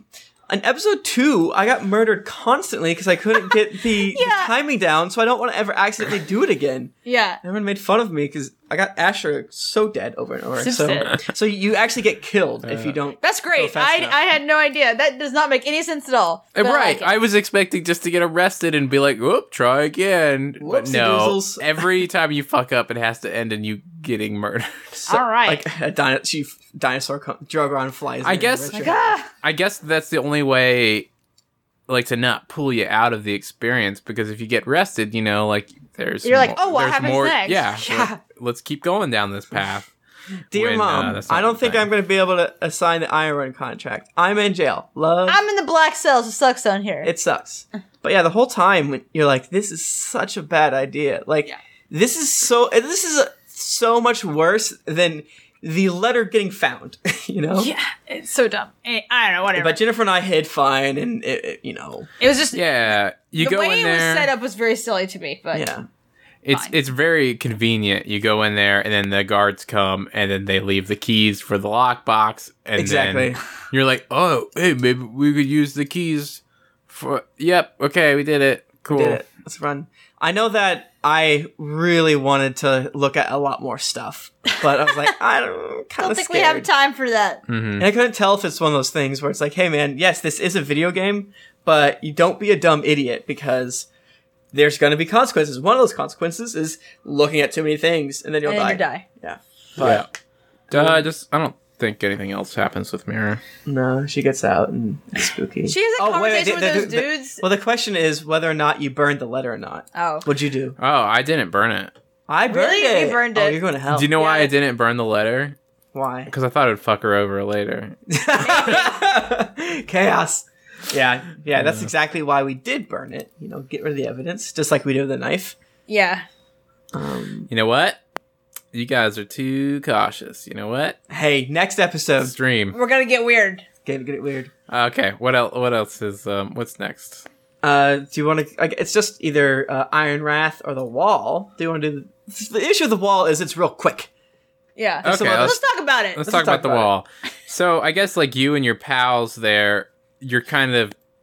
in episode two i got murdered constantly because i couldn't get the, the Yeah. timing down so i don't want to ever accidentally do it again Yeah. everyone made fun of me because i got asher so dead over and over So so, sad. so you actually get killed if you don't That's great. Go fast I, enough. I had no idea. That does not make any sense at all. Uh, But I right. like it. I was expecting just to get arrested and be like, whoop, try again. but Whoopsie no. doozles. Every time you fuck up, it has to end in you getting murdered. so- All right. like a dino- she dinosaur co- Drogon flies I in guess- with Like, you. ah. I guess that's the only way, like, to not pull you out of the experience because if you get arrested, you know, like, there's You're like, more- "Oh, what there's happens more- next?" Yeah, Yeah. Let's keep going down this path. Dear when, uh, mom, that's not I the don't think thing. I'm going to be able to assign the Iron contract. I'm in jail. Love, I'm in the black cells. It sucks down here. it sucks. But yeah, the whole time when you're like, this is such a bad idea. Like, Yeah. this is so. This is uh, so much worse than the letter getting found. you know. yeah. It's so dumb. Eh, I don't know. Whatever. But Jennifer and I hid fine, and it, it- you know, it was just Yeah, you the go way in it was there. set up was very silly to me. But yeah. it's fine. it's very convenient. You go in there, and then the guards come, and then they leave the keys for the lockbox, and Exactly. then you're like, oh, hey, maybe we could use the keys for. Yep, okay, we did it. Cool. did it. Let's run. I know that I really wanted to look at a lot more stuff, but I was like, I don't I kind don't of think scared. we have time for that. hmm And I couldn't tell if it's one of those things where it's like, hey man, yes, this is a video game, but you don't be a dumb idiot because there's going to be consequences. One of those consequences is looking at too many things and then you'll and die. then you die. Yeah. Yeah. But Uh, just I don't think anything else happens with Mira. no, she gets out and it's spooky. She has a Oh, wait, wait, conversation they- they- with they- those dudes. well, the question is whether or not you burned the letter or not. oh. What'd you do? Oh, I didn't burn it. I burned Really? it. You burned Oh, it. you're going to hell. Do you know why Yeah. I didn't burn the letter? why? Because I thought it'd fuck her over later. Chaos. Yeah, yeah, that's Yeah. exactly why we did burn it. You know, get rid of the evidence, just like we do with the knife. Yeah. Um, You know what? You guys are too cautious. You know what? hey, next episode, Stream. We're gonna get weird. get, get it weird. Okay. What else? What else is? Um, what's next? Uh, do you want to? Like, it's just either uh, Iron Wrath or the Wall. Do you want to do the, the issue of the Wall? Is it's real quick. Yeah. Okay, So let's, let's- let's talk about Let's, it. Let's talk, talk about the about wall. so I guess like you and your pals there, you're kind of